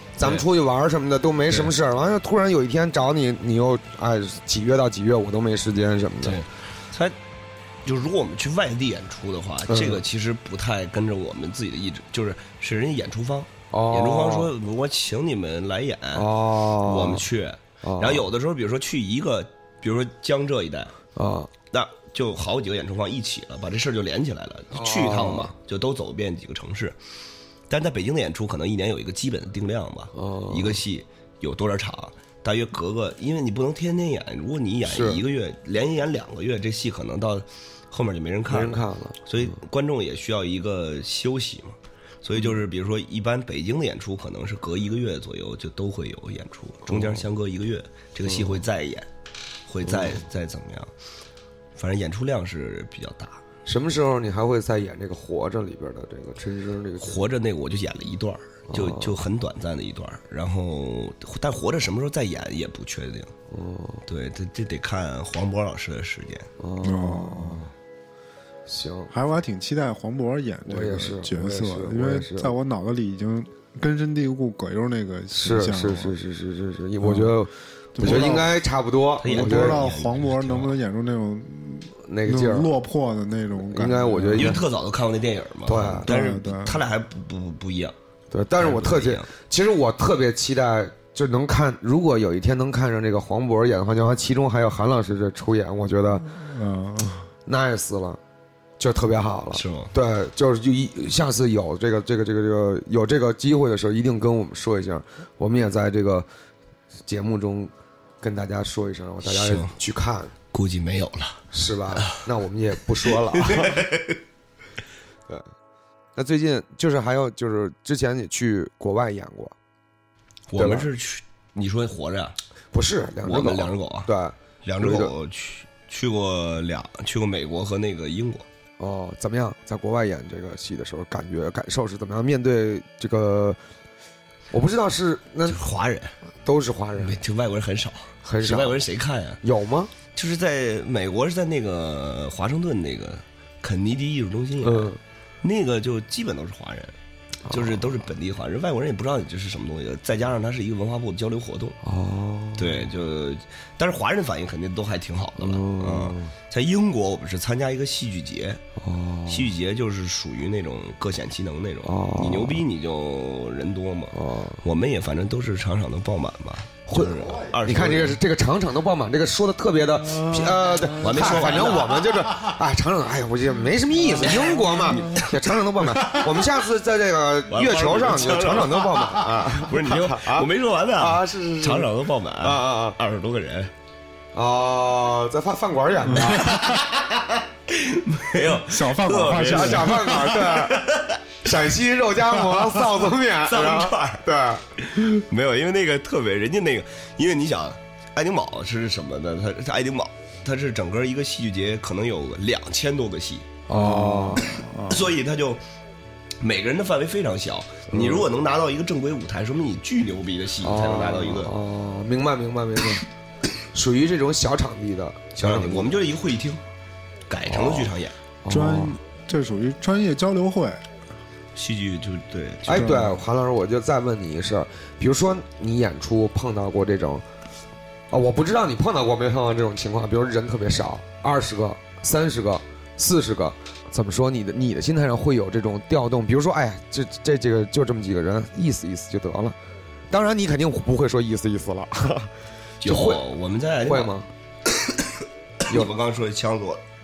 咱们对出去玩儿什么的都没什么事儿，完了突然有一天找你，你又哎几月到几月我都没时间什么的对，她就如果我们去外地演出的话，嗯这个其实不太跟着我们自己的意志，就是是人家演出方，哦演出方说我请你们来演，哦，我们去。哦，然后有的时候，比如说去一个，比如说江浙一带，啊那就好几个演出方一起了，把这事儿就连起来了。哦去一趟嘛，就都走遍几个城市。但在北京的演出，可能一年有一个基本的定量吧，哦一个戏有多少场，大约隔个，因为你不能天天演，如果你演是一个月，连演两个月，这戏可能到后面就没人看没了，人看了，所以观众也需要一个休息嘛。所以就是，比如说，一般北京的演出可能是隔一个月左右就都会有演出，哦中间相隔一个月，这个戏会再演，会哦再再怎么样，反正演出量是比较大。什么时候你还会再演这个《活着》里边的这个陈升这个活着那个我就演了一段儿，哦就就很短暂的一段儿，然后但活着什么时候再演也不确定。对，这这得看黄渤老师的时间。哦，行还我还挺期待黄渤演这我也个是角色我也的，是因我为也是在我脑子里已经根深蒂固葛优那个形是象了。是是是是是是，我觉得我不知觉道得应该差不多，他演我不觉知得道黄渤能不能演出那种那那个劲种儿落魄的那种感觉。应该我觉得因为特早都看过那电影嘛，对但是对对啊他俩还不不不一样，对，但是我特不一别样，其实我特别期待，就能看，如果有一天能看上这个黄渤演的话，就好像其中还有韩老师这出演，我觉得嗯， nice 了，就特别好了。是吗？对，就是就一下次有这个这个这个这个有这个机会的时候，一定跟我们说一下，我们也在这个节目中跟大家说一声，然后大家也行去看，估计没有了。是吧？ 那我们也不说 了。对，那最近就是还有就是之前也去国外演过，我对们吧是去，你说活着啊，不是两只我狗们两只狗啊，对，两只有一个狗去去过俩，去过美国和那个英国，哦，怎么样？在国外演这个戏的时候，感觉感受是怎么样？面对这个，我不知道是那就是华人，都是华没人，就外国人很少，呃嗯很是少外国人谁看呀？有吗？就是在美国是在那个华盛顿那个肯尼迪艺术中心演，嗯，哦那个就基本都是华人，就是都是本地华人，外国人也不知道你这是什么东西，再加上它是一个文化部的交流活动，哦，对，就但是华人反应肯定都还挺好的了，哦嗯，在英国我们是参加一个戏剧节，哦戏剧节就是属于那种各显其能那种，哦你牛逼你就人多嘛。哦，我们也反正都是场场都爆满吧，就是二十。你看这个是这个场场都爆满，这个说的特别的，呃，对嗯我还没说嗨完呢反正我们就是，哎，场场，哎呀，我这没什么意思，英国 嘛，也场场都爆满。我们下次在这个完了月球上，就完了场场都爆满 啊不是你听，我没说完呢啊是是是场场都爆满啊啊啊！二十多个人， 哦，在饭饭馆演的，嗯没有小饭馆话剧小小饭馆 对，陕西肉夹馍、臊子面、脏然后串儿对，没有，因为那个特别，人家那个，因为你想，爱丁堡是什么呢？它它爱丁堡，它是整个一个戏剧节可能有两千多个戏，哦，所以它就每个人的范围非常小。你如果能拿到一个正规舞台，说明你巨牛逼的戏，你才能拿到一个哦，明白明白明白，属于这种小场地的哦小场地。我们就是一个会议厅，改成了剧场演专，哦这属于专业交流会，戏剧就，对。就哎，对，韩老师，我就再问你一事儿，比如说你演出碰到过这种，啊、我不知道你碰到过没碰到这种情况，比如人特别少，二十个、三十个、四十个，怎么说？你的你的心态上会有这种调动，比如说，哎呀，这这这个就这么几个人，意思意思就得了。当然，你肯定不会说意思意思了，有就会我们哎在会？ 吗？有，我刚刚说呛死我了。